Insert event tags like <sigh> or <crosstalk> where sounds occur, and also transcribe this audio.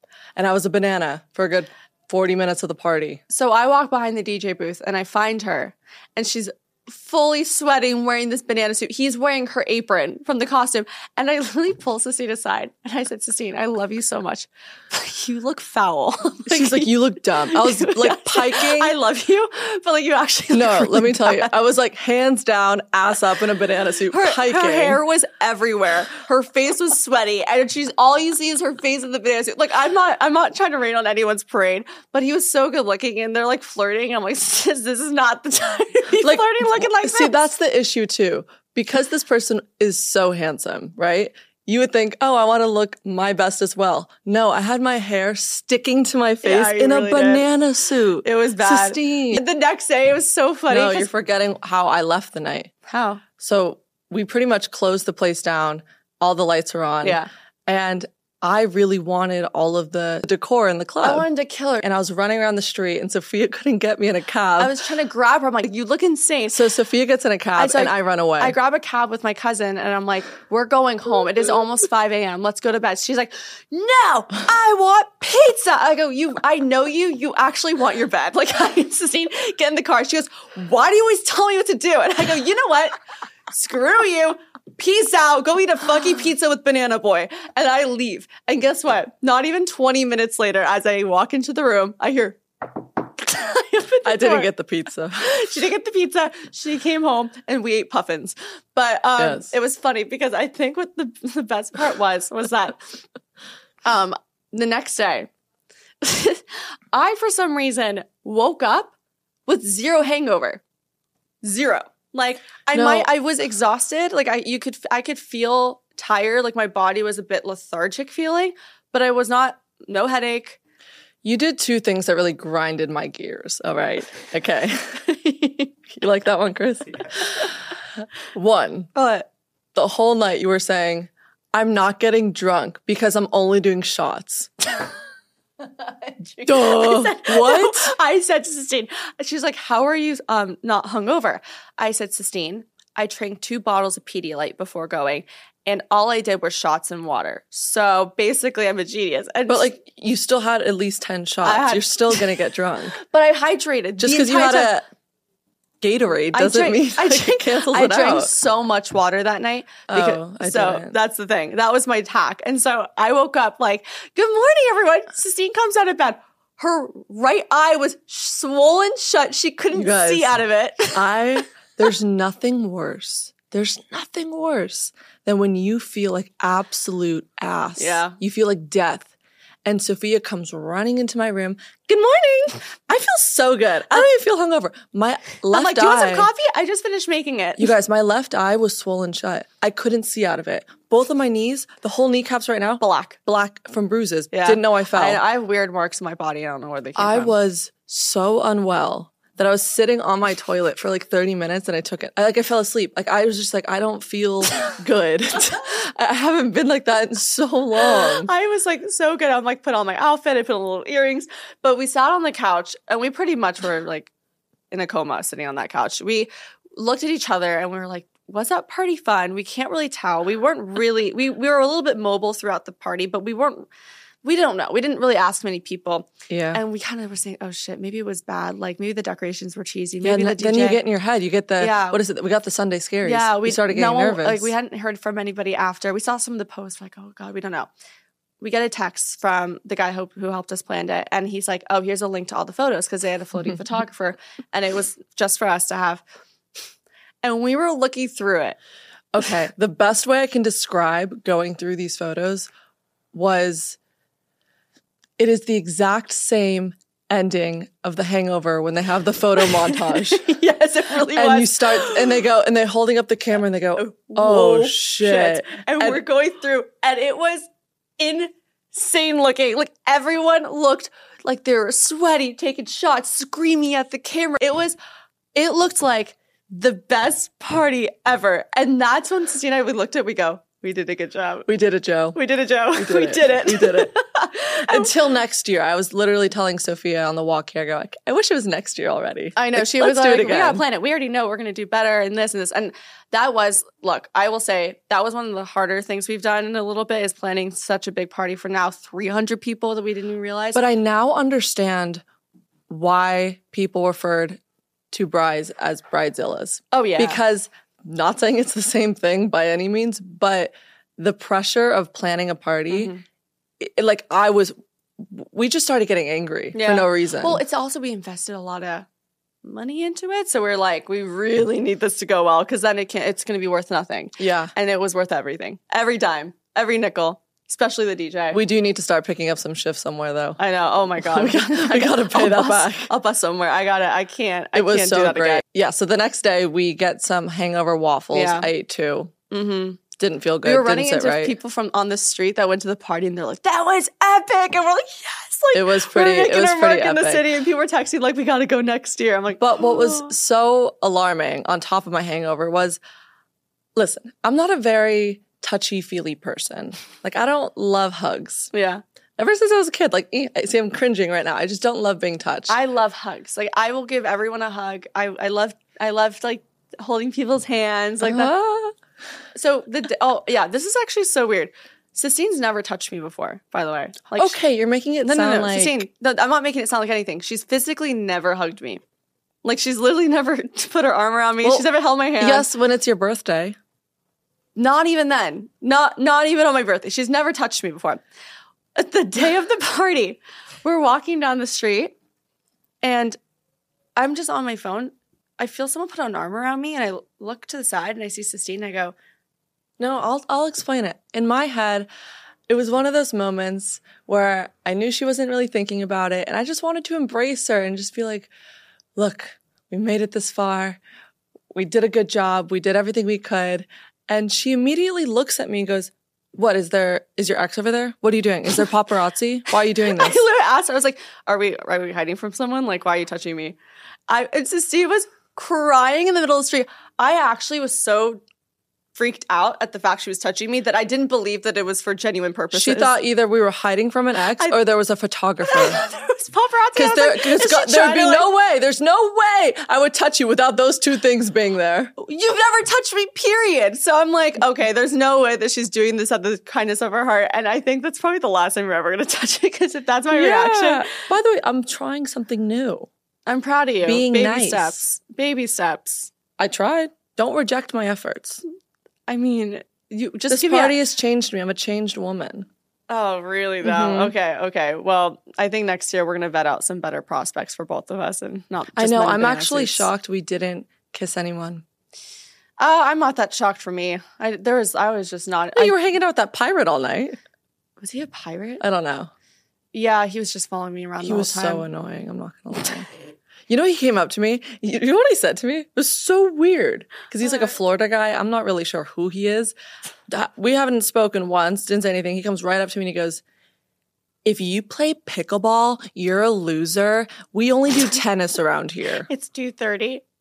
And I was a banana for a good 40 minutes of the party. So I walk behind the DJ booth and I find her, and she's fully sweating, wearing this banana suit. He's wearing her apron from the costume. And I <laughs> literally pull Sistine aside and I said, Sistine, I love you so much. but You look foul. <laughs> She's like, You look dumb. I was like piking. I love you, but like you <laughs> actually no, look let me really tell you, bad." I was like hands down, ass up in a banana suit, Her, piking. her hair was everywhere. Her face was sweaty, and she's all you see is her face in the banana suit. Like I'm not, I'm not trying to rain on anyone's parade, but he was so good looking, and they're like flirting. I'm like, <laughs> "Sis, this is not the time. to be flirting, looking like see this. that's the issue too because this person is so handsome right you would think oh i want to look my best as well no i had my hair sticking to my face Yeah, you in really a did. banana suit It was bad. Sistine. The next day, it was so funny. no 'cause- you're forgetting how i left the night how? so we pretty much closed the place down all the lights are on Yeah. and i really wanted all of the decor in the club I wanted to kill her. and i was running around the street and sophia <laughs> couldn't get me in a cab I was trying to grab her. I'm like, you look insane. so sophia gets in a cab I- so and i, run away I grab a cab with my cousin and I'm like, we're going home. It is almost 5 a.m. Let's go to bed. She's like, no, I want pizza. I go, you, I know you. You actually want your bed. <laughs> Like, I Sistine, get in the car. She goes, why do you always tell me what to do? And I go, you know what? Screw you. Peace out. Go eat a <gasps> fucking pizza with Banana Boy. And I leave. And guess what? Not even 20 minutes later, as I walk into the room, I hear, <laughs> I, open the I didn't door get the pizza <laughs> she didn't get the pizza. She came home and we ate puffins. But um, Yes. it was funny because I think what the, <laughs> the best part was was that um, the next day, <laughs> I for some reason woke up with zero hangover, zero. Like I No. might, I was exhausted. Like I, you could, I could feel tired. Like my body was a bit lethargic feeling, but I was not. No headache. <laughs> You did two things that really grinded my gears. All right. Okay. <laughs> you like that one, Chris? <laughs> One, <laughs> But the whole night you were saying, I'm not getting drunk because I'm only doing shots. <laughs> Duh. What? I said to Sistine, she's like, "How are you um not hungover?" I said, "Sistine, I drank two bottles of Pedialyte before going, and all I did were shots and water. So basically, I'm a genius." And But like you still had at least 10 shots. had- You're still going to get <laughs> drunk. but I hydrated Just the because you had entire time. a Gatorade doesn't I drank, mean I like, drank, <laughs> it cancels I it drank out. so much water that night. Oh, I so didn't. that's the thing. That was my attack. And so I woke up like, good morning, everyone. Sistine comes out of bed. Her right eye was swollen shut. She couldn't guys, see out of it. I There's nothing worse. There's nothing worse than when you feel like absolute ass. Yeah. You feel like death. And Sophia comes running into my room. Good morning. I feel so good. I don't even feel hungover. My left I'm like, do you want eye- some coffee? I just finished making it. You guys, my left eye was swollen shut. I couldn't see out of it. Both of my knees, the whole kneecaps right now, black, black from bruises. Yeah. Didn't know I fell. I, I have weird marks in my body. I don't know where they came I from. was so unwell that I was sitting on my toilet for like 30 minutes and I took it. I, like I fell asleep. Like I was just like, I don't <laughs> feel good. I I haven't been like that in so long. I was like so good. I'm like put on my outfit. I put on little earrings. But we sat on the couch and we pretty much were like in a coma sitting on that couch. We looked at each other and we were like, was that party fun? We can't really tell. We weren't really we we were a little bit mobile throughout the party, but we weren't we don't know. We didn't really ask many people. Yeah. And we kind of were saying, oh shit, maybe it was bad. Like maybe the decorations were cheesy. Yeah, Maybe and the th- then you DJ get in your head. You get the Yeah. what is it? We got the Sunday scaries. yeah, we started getting no one- nervous. Like we hadn't heard from anybody after. We saw some of the posts, like, oh god, we don't know. We get a text from the guy who, who helped us plan it, and he's like, oh, here's a link to all the photos because they had a <laughs> floating photographer, and it was just for us to have. And we were looking through it. <laughs> Okay. The best way I can describe going through these photos was it is the exact same ending of the hangover when they have the photo montage. <laughs> yes, it really and was. you start and they go and they're holding up the camera and they <gasps> go, Oh, Whoa, shit. And, And- we're going through, and it was insane looking. Like everyone looked like they were sweaty, taking shots, screaming at the camera. It was, it looked like the best party ever. And that's when Christine and I we looked at, it, we go, we did a good job. We did it, Joe. We did it, Joe. <laughs> We did, it. We did <laughs> it. Until next year. I was literally telling Sophia on the walk here, I go, like, I wish it was next year already. I know. Like, she let's was do like, it we again. gotta plan it. We already know we're gonna do better and this and this. And that was, look, I will say that was one of the harder things we've done in a little bit is planning such a big party for now 300 people that we didn't even realize. But I now understand why people referred to brides as bridezillas. oh, yeah. Because not saying it's the same thing by any means, but the pressure of planning a party, Mm-hmm. it- like I was, we just started getting angry Yeah. for no reason. well, it's also we invested a lot of money into it. So we're like, we really need this to go well because then it can it's gonna be worth nothing. yeah. And it was worth everything. Every dime, every nickel, especially the DJ. We do need to start picking up some shifts somewhere though. I know. Oh my <laughs> god. We got- we I gotta pay <laughs> I'll that bust- back. I'll bust somewhere. I gotta I can't I it was can't so do that great. again. Yeah. So the next day we get some hangover waffles. Yeah. I ate two. Mm-hmm. Didn't feel good. We were Didn't running sit into right. people from on the street that went to the party and they're like, "That was epic," and we're like, "Yes!" Like It was <laughs> we were pretty- it making was our pretty mark in the epic. city, and people were texting like, "We got to go next year." I'm like, "Oh." But what was so alarming on top of my hangover was listen, I'm not a very touchy feely person. Like, I don't love hugs. yeah, Ever since I was a kid, like, eh, I see, I'm cringing right now. I just don't love being touched. I love hugs. Like, I will give everyone a hug. I I love I love like holding people's hands like that. Ah. So the d- oh yeah, this is actually so weird. Sistine's never touched me before, by the way. Like, she- okay, you're making it no, sound no, no, like. Sistine. No, I'm not making it sound like anything. She's physically never hugged me. Like she's literally <laughs> never put her arm around me. Well, she's never held my hand. Yes, when it's your birthday. Not even then. Not not even on my birthday. She's never touched me before. At the day of the party, we're walking down the street and I'm just on my phone. I feel someone put an arm around me and I look to the side and I see Sistine and I go, <laughs> No, I'll I'll explain it. In my head, it was one of those moments where I knew she wasn't really thinking about it, and I just wanted to embrace her and just be like, "Look, we made it this far. We did a good job. We did everything we could." And she immediately looks at me and goes, "What is there? Is your ex over there? What are you doing? Is <laughs> there paparazzi? Why are you doing I this?" literally asked her, I was like, Are we are we hiding from someone? Like, why are you touching me? I and Sistine was crying in the middle of the street. I actually was so freaked out at the fact she was touching me that I didn't believe that it was for genuine purposes. She thought either we were hiding from an ex I- or there was a <laughs> photographer. there was paparazzi. Because I there, was like, cause is go- she there'd trying be to, no way. There's no way I would touch you without those two things being there. Like, You've never touched me, period. So I'm like, okay, there's no way that she's doing this out of the kindness of her heart. And I think that's probably the last time we're ever going to <laughs> touch it because if that's my reaction, By the way, I'm trying something new. I'm proud of you. Being Baby nice. steps. Baby steps. I tried. Don't reject my efforts. I mean, you just This give party me. A, has changed me. I'm a changed woman. oh, really? Though. Mhm. Okay. Okay. Well, I think next year we're going to vet out some better prospects for both of us, and not. I just know. men in I'm banana actually suits. shocked we didn't kiss anyone. Oh, I'm not that shocked for me. I there was I was just not. No, I- you were hanging out with that pirate all night. was he a pirate? I don't know. Yeah, he was just following me around. He the whole was time. so annoying. I'm not gonna lie. <laughs> You know, he came up to me. You you know what he said to me? It was so weird because he's like a Florida guy. I'm not really sure who he is. Th- We haven't spoken once, didn't say anything. He comes right up to me and he goes, If you play pickleball, you're a loser. We only <laughs> do tennis around here. It's two thirty.